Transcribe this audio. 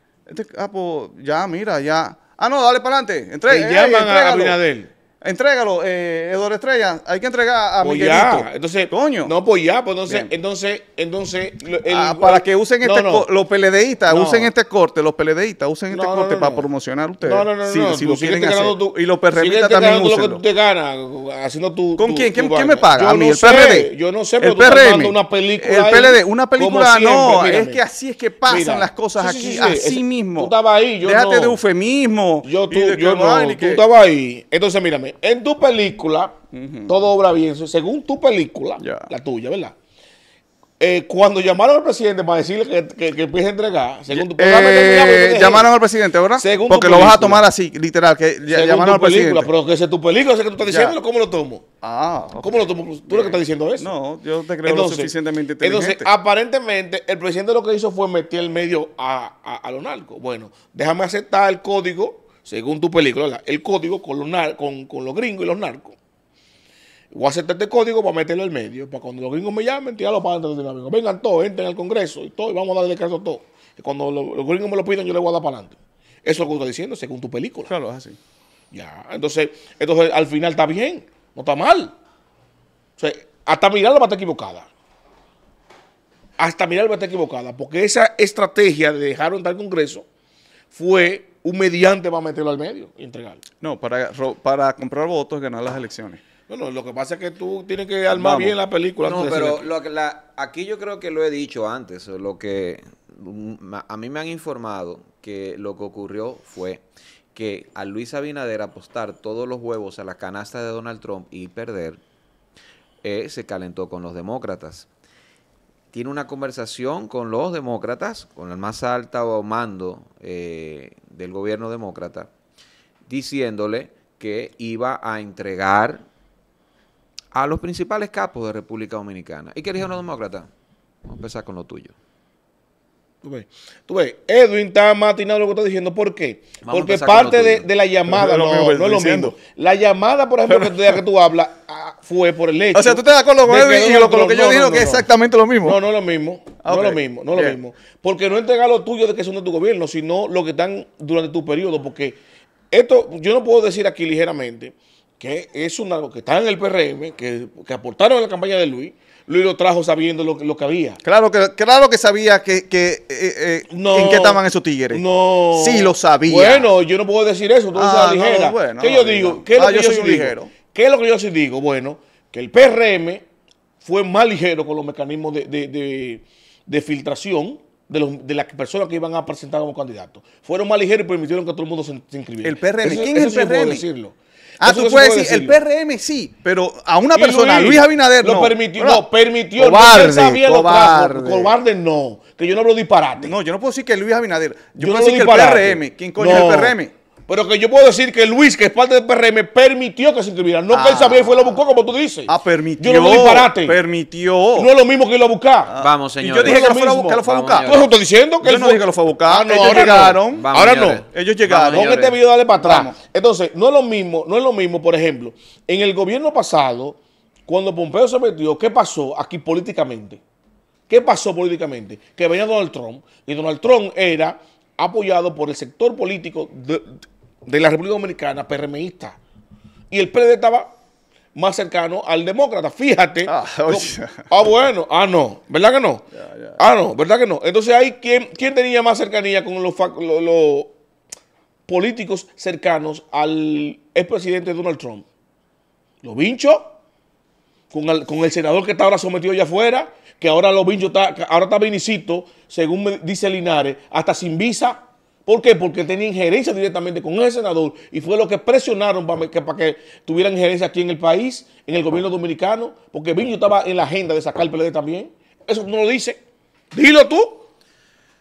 este capo, ya, mira, ya. Ah, no, dale para adelante. Entrega, Te ey, llaman a. Abinader. Entrégalo, eh, Eduardo Estrella. Hay que entregar a Pues Miguelito. ya, entonces, Coño. no, pues ya, pues entonces, Bien. entonces, entonces, el- Ah, para que usen No, este no. los PLDistas, No. usen este corte, los PLDistas usen este corte para promocionar ustedes. No, no, no, si, no, si tú lo quieren hacer. tu- y los PRMistas también lo que tú te ganas, haciendo tu ¿Con tu- quién? tu ¿Quién, me paga? Yo a mí, el sé, PRD. Yo no sé, el pero tú estás PRM. armando una película El PLD, una película siempre, no, es que así es que pasan Mira, las cosas aquí, sí, así mismo. tú estabas ahí, yo Déjate de eufemismo. Yo, tú, yo no, tú estabas ahí. Entonces, mírame, en tu película, todo obra bien. Según tu película, la tuya, ¿verdad? eh, cuando llamaron al presidente para decirle que, que, que empiece a entregar, según tu Eh, llamaron al presidente, ¿verdad? Según Porque lo vas a tomar así, literal, que Según llamaron tu al presidente. pero que esa es tu película, esa que tú estás diciendo, ¿cómo lo tomo? Ah. ¿Cómo lo tomo? Tú lo que estás diciendo eso. No, yo te creo lo suficientemente inteligente. Entonces, aparentemente, el presidente lo que hizo fue meter el medio a, a, a los narcos. Bueno, déjame aceptar el código, según tu película, el código con los, nar- con, con los gringos y los narcos. Voy a aceptar este código para meterlo al medio, para cuando los gringos me llamen, tirarlo para adentro de vez. Vengan todos, entren al Congreso y todo, y vamos a darle descanso a todo. Cuando lo- los gringos me lo pidan, yo le voy a dar para adelante. Eso es lo que tú estás diciendo, según tu película. Claro, es así. Ya, entonces, entonces al final está bien, no está mal. O sea, hasta mirarlo va a estar equivocada. Hasta mirarlo va a estar equivocada, porque esa estrategia de dejarlo entrar al Congreso fue un mediante para meterlo al medio y entregarlo. No, para, para comprar votos y ganar las elecciones. Bueno, lo que pasa es que tú tienes que armar Vamos. bien la película. No, pero lo que la- aquí yo creo que lo he dicho antes. Lo que a mí me han informado que lo que ocurrió fue que a Luis Abinader apostar todos los huevos a la canasta de Donald Trump y perder, eh, se calentó con los demócratas. Tiene una conversación con los demócratas, con el más alto mando eh, del gobierno demócrata, diciéndole que iba a entregar a los principales capos de República Dominicana. ¿Y qué dijeron los demócratas? Vamos a empezar con lo tuyo. Tú ves, tú ves, Edwin está más atinado lo que está diciendo. ¿Por qué? Vamos Porque parte de, la llamada, no, es lo mismo. La llamada, por ejemplo, que, tú- de la que tú hablas, fue por el hecho. O sea, ¿tú de acuerdo con de Edwin y lo- con lo que yo no, no, que es no. exactamente lo mismo? No, no es lo mismo. Ah, No lo mismo, no es lo Bien. mismo. Porque no entregar lo tuyo de que son de tu gobierno, sino lo que están durante tu periodo. Porque esto, yo no puedo decir aquí ligeramente que es un algo que está en el PRM, que, que aportaron a la campaña de Luis. Luis lo trajo sabiendo lo, que- lo que había. Claro que, claro que sabía que, que, eh, eh, No, en qué estaban esos tigres. No. Sí, lo sabía. Bueno, yo no puedo decir eso, tú Ah, no, ligera. bueno, ¿Qué no yo digo? ¿Qué es lo Ah, que yo yo, soy ligero. ¿Qué es lo que yo sí digo? Bueno, que el PRM fue más ligero con los mecanismos de, de- de- de filtración de, los, de las personas que iban a presentar como candidatos. Fueron más ligeros y permitieron que todo el mundo se, se inscribiera. El PRM. Eso- ¿Quién es el sí yo PRM? decirlo. Ah, Eso tú puedes decir, el. PRM sí, pero a una persona, Luis, Abinader, lo no. permitió, no, permitió. Cobarde, sabía lo cobarde. trajo. Cobarde no, que yo no hablo disparate. No, yo no puedo decir que Luis Abinader. Yo, puedo no decir que lo el. PRM. ¿Quién coño No, es el PRM? Pero que yo puedo decir que Luis, que es parte del PRM, permitió que se inscribiera. No que él Ah. sabía y fue y lo buscó, como tú dices. Ah, permitió. Yo no lo disparate. Permitió. No es lo mismo que irlo a buscar. Vamos, Y señores. yo dije No que lo, lo buscar, lo fue a buscar. Tú estás diciendo que Yo él no fue- dije que lo fue a buscar. Ah, no, Ellos ahora llegaron. No. Vamos, ahora señores. no. Ellos llegaron. Vamos, Con este video dale para atrás. Vamos. Entonces, no es lo mismo, no es lo mismo, por ejemplo, en el gobierno pasado, cuando Pompeo se metió, ¿qué pasó aquí políticamente? ¿Qué pasó políticamente? Que venía Donald Trump y Donald Trump era apoyado por el sector político de, de la República Dominicana, PRMista. Y el PLD estaba más cercano al demócrata. Fíjate. Ah, No- ah, bueno. Ah, no. ¿Verdad que no? Ah, no. ¿Verdad que no? Entonces, hay quién, quién tenía más cercanía con los, políticos cercanos al expresidente Donald Trump. Los vinchos, con el, con el senador que está ahora sometido allá afuera, que ahora los vinchos está, ahora está Vinicito, según me dice Linares, hasta sin visa. ¿Por qué? Porque tenía injerencia directamente con ese senador y fue lo que presionaron para que, para que tuvieran injerencia aquí en el país, en el gobierno dominicano, porque Vincho estaba en la agenda de sacar el PLD también. Eso no lo dice. Dilo tú.